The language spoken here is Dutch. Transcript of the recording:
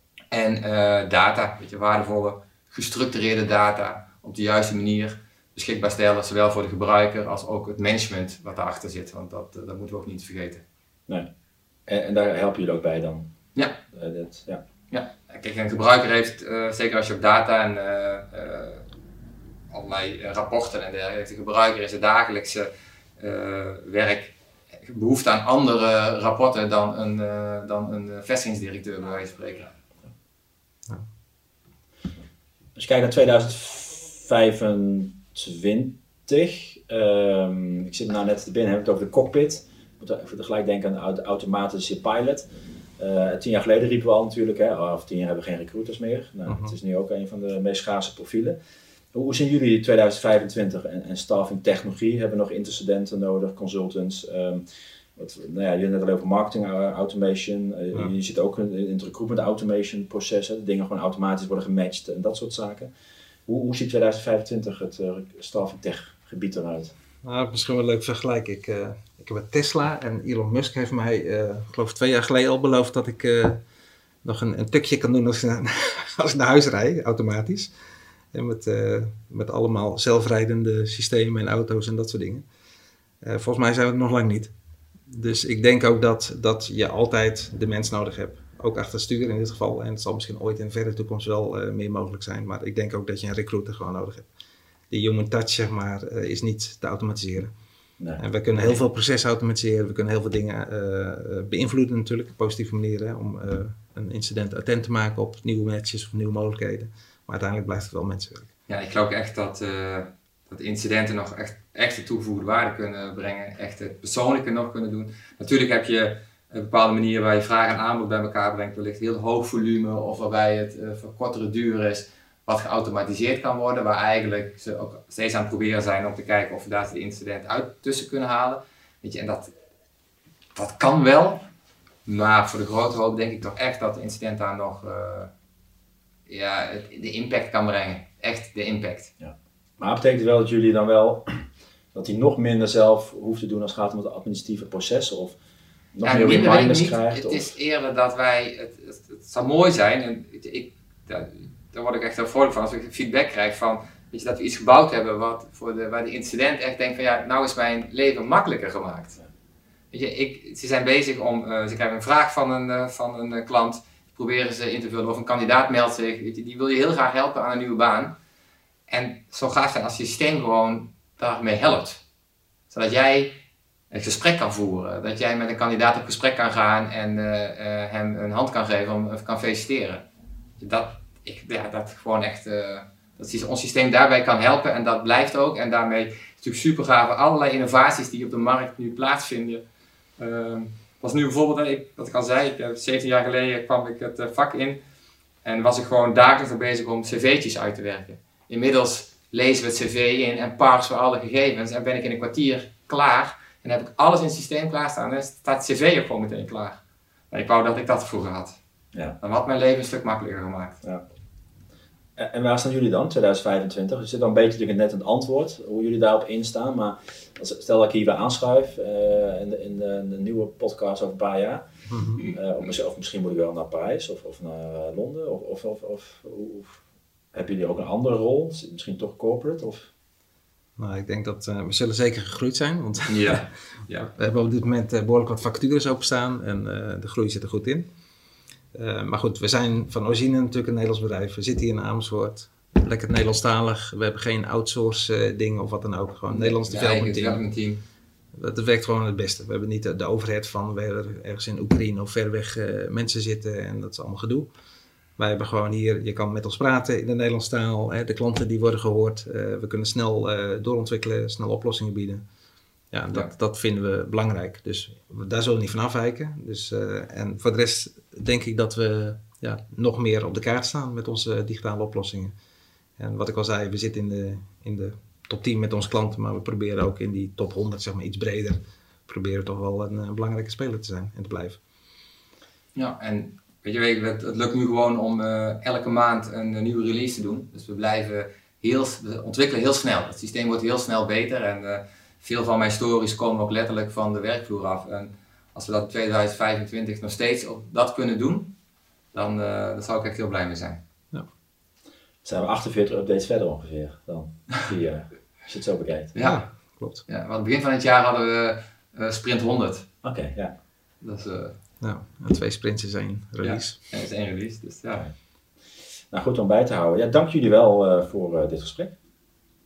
en eh, data, weet je, waardevolle, gestructureerde data op de juiste manier beschikbaar stellen, zowel voor de gebruiker als ook het management wat daarachter zit, want dat, eh, dat moeten we ook niet vergeten. En, en daar helpen jullie ook bij dan? Ja. Eh, dat, ja. Ja, kijk, een gebruiker heeft, zeker als je op data en allerlei rapporten en dergelijke, de gebruiker is het dagelijkse werk behoefte aan andere rapporten dan een, eh, dan een eh, vestigingsdirecteur bij wijze van spreken. Als je kijkt naar 2025, ehm, ik zit nou net te binnen, heb ik het over de cockpit. Ik moet even tegelijk denken aan de automatische pilot. Eh, tien jaar geleden riepen we al natuurlijk, hè, of tien jaar hebben we geen recruiters meer. Nou, Mhm. Het is nu ook een van de meest schaarse profielen. Hoe zien jullie 2025 en, en staffing technologie? Hebben we nog intercedenten nodig, consultants? ehm, wat, nou ja, je net al over marketing eh, automation. Eh, Ja. Je zit ook in, het recruitment automation proces. Hè, dingen gewoon automatisch worden gematcht en dat soort zaken. Hoe, hoe ziet 2025 het uh, staffing tech gebied eruit? Nou, misschien wel een leuk vergelijk. Ik, ik heb met Tesla en Elon Musk heeft mij, ik geloof twee jaar geleden al beloofd dat ik nog een, een tukje kan doen als, ik naar- als ik naar huis rijd, automatisch. En met, eh, met allemaal zelfrijdende systemen en auto's en dat soort dingen. Eh, volgens mij zijn we het nog lang niet. Dus ik denk ook dat, dat je altijd de mens nodig hebt. Ook achter het stuur in dit geval. En het zal misschien ooit in de verre toekomst wel eh, meer mogelijk zijn. Maar ik denk ook dat je een recruiter gewoon nodig hebt. Die human touch, zeg maar, is niet te automatiseren. Nee. En we kunnen heel veel processen automatiseren. We kunnen heel veel dingen beïnvloeden natuurlijk. Op positieve manier. Hè, om een incident attent te maken op nieuwe matches of nieuwe mogelijkheden. Uiteindelijk blijft het wel mensenwerk. Ja, ik geloof echt dat, eh, dat incidenten nog echt, echt de toegevoegde waarde kunnen brengen. Echt het persoonlijke nog kunnen doen. Natuurlijk heb je een bepaalde manier waar je vraag en aanbod bij elkaar brengt, wellicht heel hoog volume of waarbij het uh, voor kortere duur is, wat geautomatiseerd kan worden, waar eigenlijk ze ook steeds aan het proberen zijn om te kijken of we daar de incident uit tussen kunnen halen. Weet je, en dat, dat kan wel, maar voor de grote hoop denk ik toch echt dat de incident daar nog ja, de impact kan brengen. Echt de impact. Ja. Maar betekent wel dat jullie dan wel dat hij nog minder zelf hoeft te doen als het gaat om het administratieve processen? Of nog meer reminders krijgt? Het is eerder dat wij, het, het, zou mooi zijn, en ik, daar, daar word ik echt heel vrolijk van als ik feedback krijg van, weet je, dat we iets gebouwd hebben wat voor de, waar de incident echt denkt van ja, nou is mijn leven makkelijker gemaakt. Weet je, ik, ze zijn bezig om, uh, ze krijgen een vraag van een, uh, van een uh, klant, proberen ze in te vullen of een kandidaat meldt zich, weet je, die wil je heel graag helpen aan een nieuwe baan. En zo gaaf zijn als systeem gewoon daarmee helpt. Zodat jij een gesprek kan voeren. Dat jij met een kandidaat op gesprek kan gaan en uh, uh, hem een hand kan geven of kan feliciteren. Dat, ik, ja, dat gewoon echt, uh, dat ons systeem daarbij kan helpen en dat blijft ook. En daarmee is natuurlijk super gaaf. Allerlei innovaties die op de markt nu plaatsvinden. Ehm, was nu bijvoorbeeld, ik, wat ik al zei, ik, 17 jaar geleden kwam ik het vak in en was ik gewoon dagelijks bezig om cv'tjes uit te werken. Inmiddels lezen we het cv in en parsen we alle gegevens en ben ik in een kwartier klaar. En heb ik alles in het systeem klaarstaan en staat het cv ook gewoon meteen klaar. En ik wou dat ik dat vroeger had. Ja. Dan had mijn leven een stuk makkelijker gemaakt. Ja. En waar staan jullie dan, 2025? Je zit dan een beetje net het antwoord, hoe jullie daarop instaan. Maar stel dat ik hier weer aanschuif uh, in, de, in, de, nieuwe podcast over een paar jaar. Mm -hmm. uh, of, misschien moet ik wel naar Parijs of, of naar Londen. Of, of, of, of, of hebben jullie ook een andere rol? Misschien toch corporate? Of? Nou, ik denk dat uh, we zullen zeker gegroeid zijn. Want ja. ja. we hebben op dit moment uh, behoorlijk wat vacatures openstaan en uh, de groei zit er goed in. Maar goed, we zijn van origine natuurlijk een Nederlands bedrijf. We zitten hier in Amersfoort. Lekker Nederlandstalig. We hebben geen outsource dingen of wat dan ook. Gewoon Nederlands development team. team. Dat werkt gewoon het beste. We hebben niet de, de overheid van we ergens in Oekraïne of ver weg mensen zitten en dat is allemaal gedoe. Wij hebben gewoon hier, je kan met ons praten in de Nederlandse taal. Hè, de klanten die worden gehoord. We kunnen snel doorontwikkelen, snel oplossingen bieden. Ja, dat, ja. dat vinden we belangrijk. Dus daar zullen we niet van afwijken. Dus, uh, en voor de rest denk ik dat we ja, nog meer op de kaart staan met onze digitale oplossingen. En wat ik al zei, we zitten in de, in de top 10 met onze klanten, maar we proberen ook in die top 100, zeg maar iets breder, proberen toch wel een, een belangrijke speler te zijn en te blijven. Ja, en Weet je, het, het lukt nu gewoon om uh, elke maand een, een, nieuwe release te doen. Dus we blijven heel, we ontwikkelen heel snel. Het systeem wordt heel snel beter en uh, veel van mijn stories komen ook letterlijk van de werkvloer af. En als we dat in 2025 nog steeds op dat kunnen doen, dan, uh, dan zou ik echt heel blij mee zijn. Ja. Zijn we 48 updates verder ongeveer dan? Die, als je het zo bekijkt. Ja, ja klopt. Ja, want aan het begin van het jaar hadden we Sprint 100. Oké, ja. Dat is, nou, en twee sprints is één release. Ja, is één release, dus ja. Nou, goed om bij te houden. Ja, dank jullie wel uh, voor uh, dit gesprek.